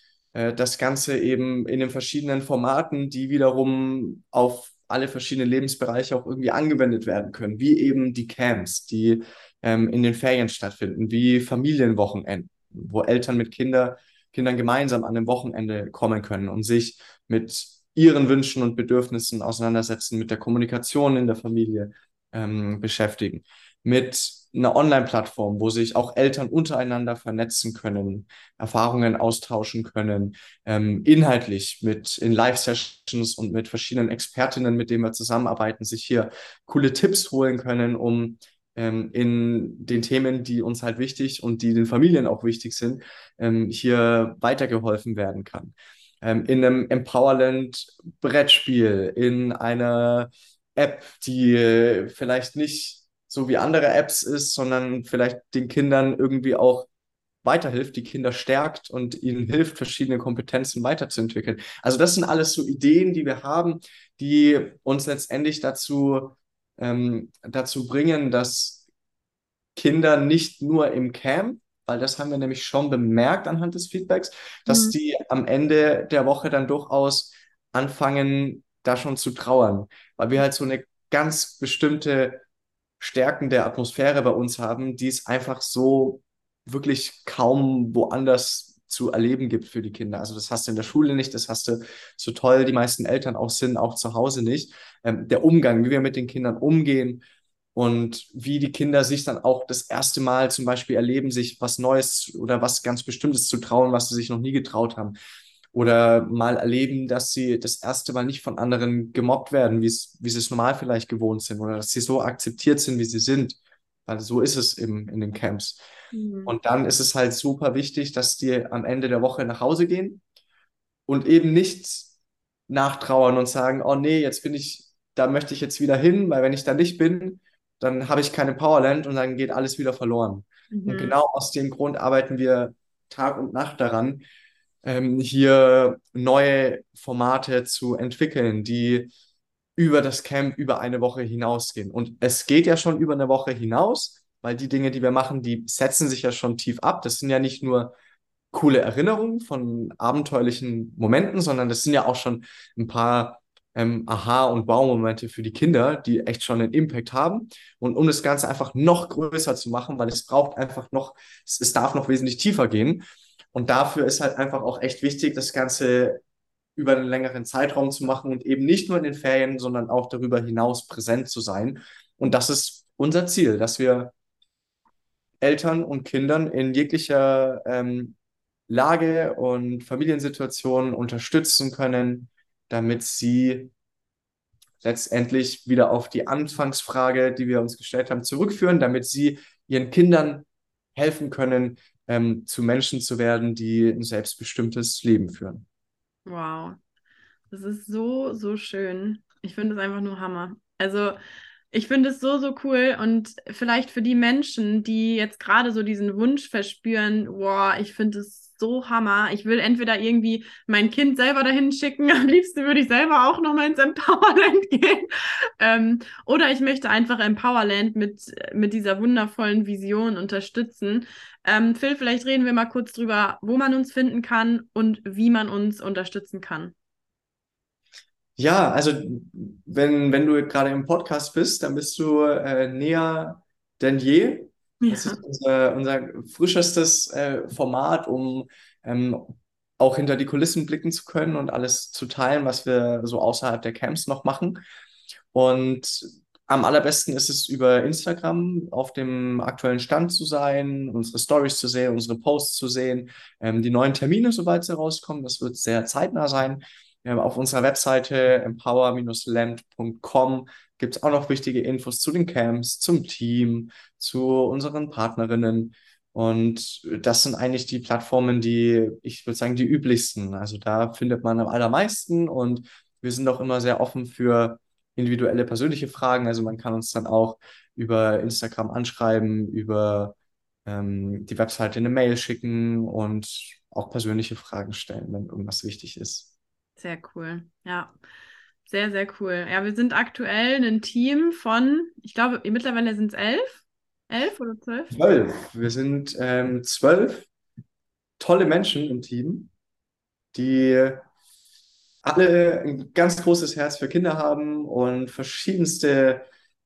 äh, das Ganze eben in den verschiedenen Formaten, die wiederum auf alle verschiedenen Lebensbereiche auch irgendwie angewendet werden können, wie eben die Camps, die ähm, in den Ferien stattfinden, wie Familienwochenenden, wo Eltern mit Kinder, Kindern gemeinsam an dem Wochenende kommen können und sich mit ihren Wünschen und Bedürfnissen auseinandersetzen, mit der Kommunikation in der Familie ähm, beschäftigen, mit einer Online-Plattform, wo sich auch Eltern untereinander vernetzen können, Erfahrungen austauschen können, ähm, inhaltlich mit in Live-Sessions und mit verschiedenen Expertinnen, mit denen wir zusammenarbeiten, sich hier coole Tipps holen können, um ähm, in den Themen, die uns halt wichtig und die den Familien auch wichtig sind, ähm, hier weitergeholfen werden kann. Ähm, in einem Empowerland-Brettspiel, in einer App, die vielleicht nicht so wie andere Apps ist, sondern vielleicht den Kindern irgendwie auch weiterhilft, die Kinder stärkt und ihnen hilft, verschiedene Kompetenzen weiterzuentwickeln. Also das sind alles so Ideen, die wir haben, die uns letztendlich dazu, ähm, dazu bringen, dass Kinder nicht nur im Camp, weil das haben wir nämlich schon bemerkt anhand des Feedbacks, dass mhm. die am Ende der Woche dann durchaus anfangen, da schon zu trauern, weil wir halt so eine ganz bestimmte Stärken der Atmosphäre bei uns haben, die es einfach so wirklich kaum woanders zu erleben gibt für die Kinder. Also das hast du in der Schule nicht, das hast du so toll die meisten Eltern auch sind, auch zu Hause nicht. Ähm, der Umgang, wie wir mit den Kindern umgehen und wie die Kinder sich dann auch das erste Mal zum Beispiel erleben, sich was Neues oder was ganz Bestimmtes zu trauen, was sie sich noch nie getraut haben oder mal erleben, dass sie das erste Mal nicht von anderen gemobbt werden, wie wie sie es normal vielleicht gewohnt sind oder dass sie so akzeptiert sind, wie sie sind. Weil so ist es im, in den Camps. Mhm. Und dann ist es halt super wichtig, dass die am Ende der Woche nach Hause gehen und eben nicht nachtrauern und sagen, oh nee, jetzt bin ich, da möchte ich jetzt wieder hin, weil wenn ich da nicht bin, dann habe ich keine Powerland und dann geht alles wieder verloren. Mhm. Und genau aus dem Grund arbeiten wir Tag und Nacht daran, ähm, hier neue Formate zu entwickeln, die über das Camp über eine Woche hinausgehen. Und es geht ja schon über eine Woche hinaus, weil die Dinge, die wir machen, die setzen sich ja schon tief ab. Das sind ja nicht nur coole Erinnerungen von abenteuerlichen Momenten, sondern das sind ja auch schon ein paar ähm, Aha- und Wow-Momente für die Kinder, die echt schon einen Impact haben. Und um das Ganze einfach noch größer zu machen, weil es braucht einfach noch, es, es darf noch wesentlich tiefer gehen. Und dafür ist halt einfach auch echt wichtig, das Ganze über einen längeren Zeitraum zu machen und eben nicht nur in den Ferien, sondern auch darüber hinaus präsent zu sein. Und das ist unser Ziel, dass wir Eltern und Kindern in jeglicher ähm, Lage und Familiensituation unterstützen können, damit sie letztendlich wieder auf die Anfangsfrage, die wir uns gestellt haben, zurückführen, damit sie ihren Kindern helfen können, ähm, zu Menschen zu werden, die ein selbstbestimmtes Leben führen. Wow, das ist so, so schön. Ich finde es einfach nur Hammer. Also ich finde es so, so cool und vielleicht für die Menschen, die jetzt gerade so diesen Wunsch verspüren, wow, ich finde es so Hammer. Ich will entweder irgendwie mein Kind selber dahin schicken, am liebsten würde ich selber auch nochmal ins Empowerland gehen. Ähm, oder ich möchte einfach Empowerland mit, mit dieser wundervollen Vision unterstützen. Ähm, Phil, vielleicht reden wir mal kurz drüber, wo man uns finden kann und wie man uns unterstützen kann. Ja, also wenn, wenn du gerade im Podcast bist, dann bist du äh, näher denn je ja. Das ist unser, unser frischestes äh, Format, um ähm, auch hinter die Kulissen blicken zu können und alles zu teilen, was wir so außerhalb der Camps noch machen. Und am allerbesten ist es über Instagram auf dem aktuellen Stand zu sein, unsere Stories zu sehen, unsere Posts zu sehen, ähm, die neuen Termine, sobald sie rauskommen. Das wird sehr zeitnah sein. Ähm, auf unserer Webseite empower-land.com gibt es auch noch wichtige Infos zu den Camps, zum Team, zu unseren Partnerinnen. Und das sind eigentlich die Plattformen, die, ich würde sagen, die üblichsten. Also da findet man am allermeisten und wir sind auch immer sehr offen für individuelle persönliche Fragen. Also man kann uns dann auch über Instagram anschreiben, über ähm, die Webseite eine Mail schicken und auch persönliche Fragen stellen, wenn irgendwas wichtig ist. Sehr cool, ja. Sehr, sehr cool. Ja, wir sind aktuell ein Team von, ich glaube, mittlerweile sind es elf. Elf oder zwölf? Zwölf. Wir sind ähm, zwölf tolle Menschen im Team, die alle ein ganz großes Herz für Kinder haben und verschiedenste